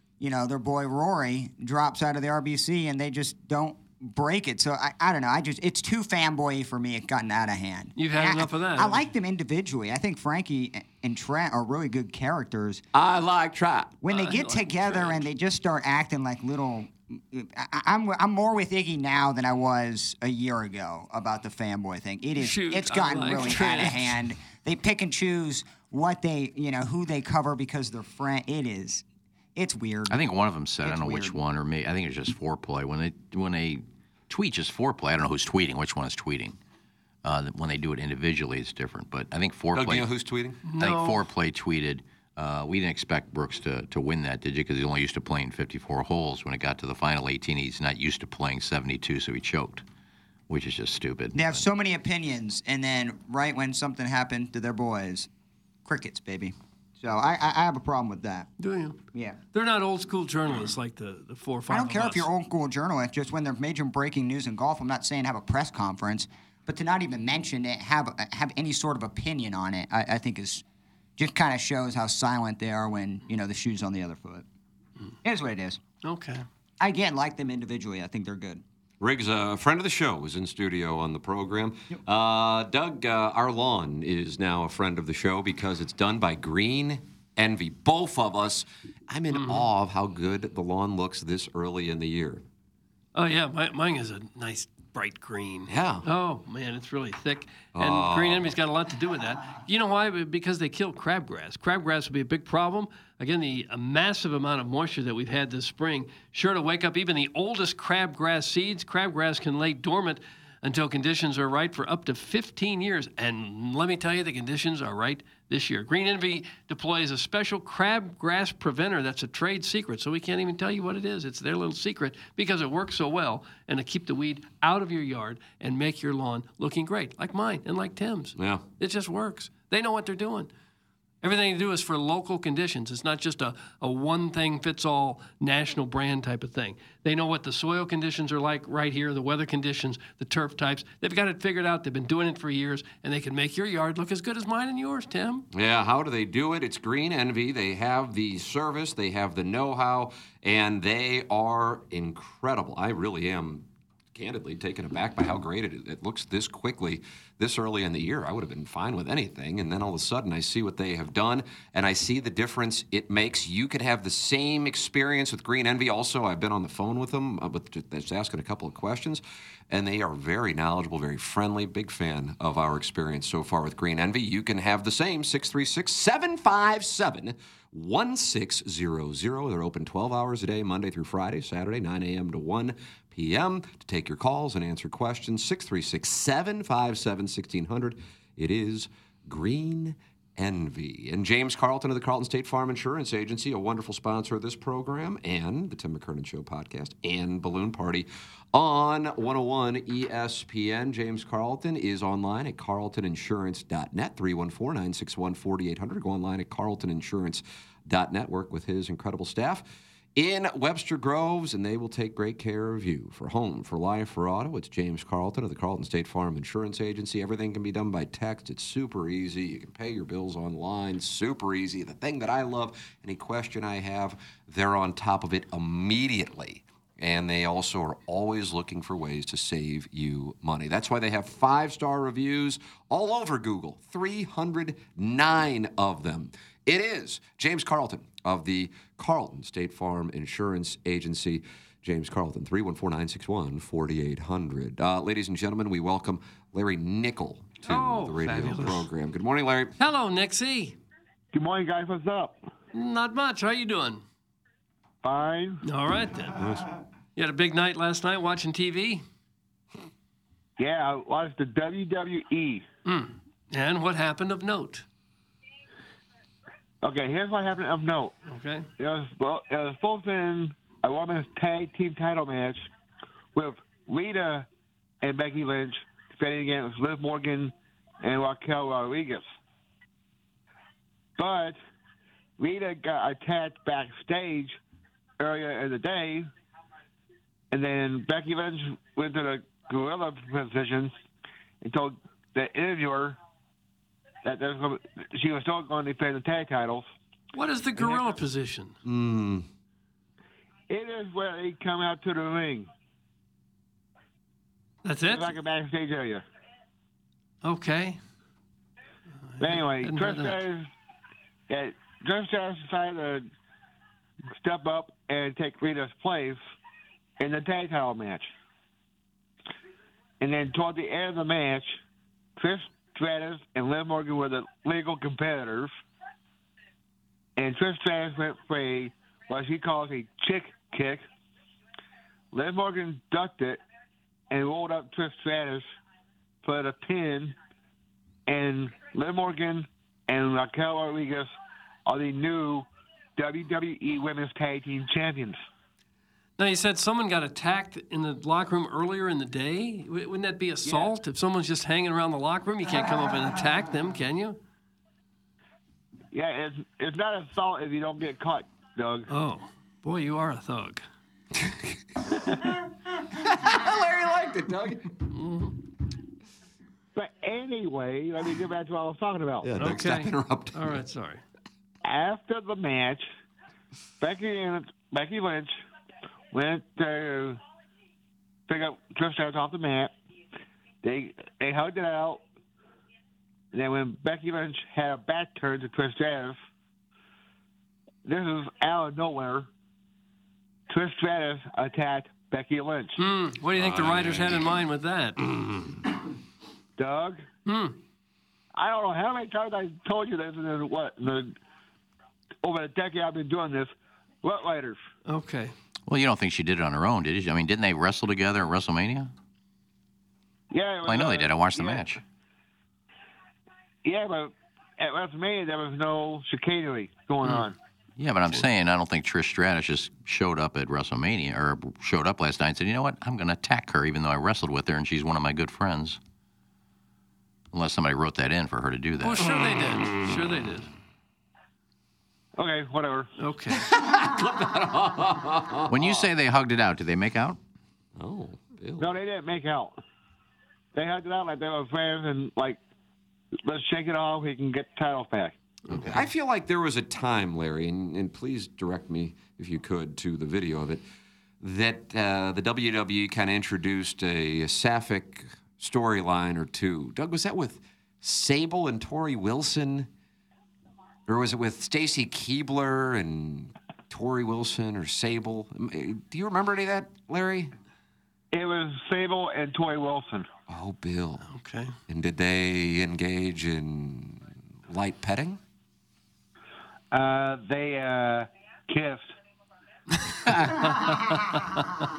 you know, their boy Rory drops out of the RBC and they just don't break it. So I, I don't know. I just it's too fanboy for me. It gotten out of hand. You've had And I- enough of that, I haven't like them individually. I think Frankie and Trent are really good characters. I like Trent. When they I get like together Trent. and they just start acting like little I, I'm I'm more with Iggy now than I was a year ago about the fanboy thing. It is Shoot, it's gotten like really Trent. out of hand. They pick and choose what they you know who they cover because they're friend. It is, it's weird. I think one of them said, I don't know which one, or me. I think it's just foreplay. When they when they tweet just foreplay, I don't know who's tweeting, which one is tweeting. Uh, when they do it individually, it's different. But I think foreplay. Doug, do you know who's tweeting? I think foreplay tweeted. Uh, we didn't expect Brooks to, to win that, did you? Because he's only used to playing 54 holes. When it got to the final 18, he's not used to playing 72, so he choked, which is just stupid. They have so many opinions, and then right when something happened to their boys, crickets, baby. So I I, I have a problem with that. Do you? Yeah. They're not old school journalists like the, the four or five I don't care if you're old school journalist. Just when there's major breaking news in golf, I'm not saying have a press conference, but to not even mention it, have have any sort of opinion on it, I, I think is just kind of shows how silent they are when you know the shoe's on the other foot. Hmm. It is what it is. Okay. I again like them individually. I think they're good. Riggs, a friend of the show, was in studio on the program. Uh, Doug, uh, our lawn is now a friend of the show because it's done by Green Envy. Both of us. I'm in Mm-hmm. awe of how good the lawn looks this early in the year. Oh yeah, my, mine is a nice bright green. Yeah. Oh man, it's really thick, and Oh. Green Envy's got a lot to do with that. You know why? Because they kill crabgrass. Crabgrass would be a big problem. Again, the a massive amount of moisture that we've had this spring, sure to wake up even the oldest crabgrass seeds. Crabgrass can lay dormant until conditions are right for up to 15 years. And let me tell you, the conditions are right this year. Green Envy deploys a special crabgrass preventer that's a trade secret, so we can't even tell you what it is. It's their little secret because it works so well and to keep the weed out of your yard and make your lawn looking great, like mine and like Tim's. Yeah. It just works. They know what they're doing. Everything they do is for local conditions. It's not just a, a one thing fits all national brand type of thing. They know what the soil conditions are like right here, the weather conditions, the turf types. They've got it figured out. They've been doing it for years, and they can make your yard look as good as mine and yours, Tim. Yeah, how do they do it? It's Green Envy. They have the service, they have the know how, and they are incredible. I really am candidly taken aback by how great it, it looks this quickly, this early in the year. I would have been fine with anything. And then all of a sudden, I see what they have done and I see the difference it makes. You could have the same experience with Green Envy. Also, I've been on the phone with them, uh, just asking a couple of questions, and they are very knowledgeable, very friendly. Big fan of our experience so far with Green Envy. You can have the same 636 757 1600. They're open 12 hours a day, Monday through Friday, Saturday, 9 a.m. to 1 p.m. to take your calls and answer questions. 636 757 1600. It is Green Envy. And James Carlton of the Carlton State Farm Insurance Agency, a wonderful sponsor of this program and the Tim McKernan Show podcast and Balloon Party on 101 ESPN. James Carlton is online at carltoninsurance.net, 314 961 4800. Go online at carltoninsurance.net, work with his incredible staff in Webster Groves, and they will take great care of you. For home, for life, for auto, it's James Carlton of the Carlton State Farm Insurance Agency. Everything can be done by text. It's super easy. You can pay your bills online, super easy. The thing that I love, any question I have, they're on top of it immediately. And they also are always looking for ways to save you money. That's why they have five star reviews all over Google, 309 of them. It is James Carlton of the Carlton State Farm Insurance Agency. James Carlton, 314 961 4800. Uh, Ladies and gentlemen, we welcome Larry Nickel to Oh, the radio fabulous. program. Good morning, Larry. Hello, Nixie. Good morning, guys. What's up? Not much. How you doing? Fine. All right then. You had a big night last night watching TV. Yeah, I watched the WWE. Mm. And what happened of note? Okay, here's what happened of note. Okay. It was, well, it was to be a women's tag team title match with Lita and Becky Lynch defending against Liv Morgan and Raquel Rodriguez. But Lita got attacked backstage earlier in the day, and then Becky Lynch went to the gorilla position and told the interviewer that there's gonna, she was still going to defend the tag titles. What is the gorilla position? Mm. It is where they come out to the ring. That's it? It's like a backstage area. Okay. But anyway, Didn't know Trish that. Stratus, yeah, decided to step up and take Lita's place in the tag title match. And then toward the end of the match, Trish Stratus and Liv Morgan were the legal competitors. And Trish Stratus went for a, what she calls a chick kick. Liv Morgan ducked it and rolled up Trish Stratus for the pin. And Liv Morgan and Raquel Rodriguez are the new WWE Women's Tag Team Champions. Now you said someone got attacked in the locker room earlier in the day. Wouldn't that be assault? If someone's just hanging around the locker room, you can't come up and attack them, can you? Yeah, it's it's not assault if you don't get caught, Doug. Oh, boy, you are a thug. Larry liked it, Doug. Mm-hmm. But anyway, let me get back to what I was talking about. Yeah, Doug, stop interrupting. All right, sorry. After the match, Becky and Becky Lynch went to pick up Trish Stratus off the mat. They they hugged it out. And then when Becky Lynch had a back turn to Trish Stratus, this is out of nowhere. Trish Stratus attacked Becky Lynch. Hmm. What do you think the writers had in mind with that? Doug? Hmm. I don't know how many times I told you this in the, what the, over the decade I've been doing this. What writers? Okay. Well, you don't think she did it on her own, did you? I mean, didn't they wrestle together at WrestleMania? Yeah, it Well, I know was, they did. I watched the yeah. match. Yeah, but at WrestleMania there was no chicanery going hmm. on. Yeah, but I'm saying I don't think Trish Stratus just showed up at WrestleMania or showed up last night and said, you know what, I'm going to attack her even though I wrestled with her and she's one of my good friends. Unless somebody wrote that in for her to do that. Well, sure they did. Sure they did. Okay, whatever. Okay. when you say they hugged it out, did they make out? Oh, No, they didn't make out. They hugged it out like they were friends and like, let's shake it off. We can get the title back. Okay. I feel like there was a time, Larry, and, and please direct me if you could to the video of it, that uh, the WWE kind of introduced a, sapphic storyline or two. Doug, was that with Sable and Torrie Wilson? Or was it with Stacy Keibler and Torrie Wilson or Sable? Um, Do you remember any of that, Larry? It was Sable and Torrie Wilson. Oh, Bill. Okay. And did they engage in light petting? Uh, they uh, kissed.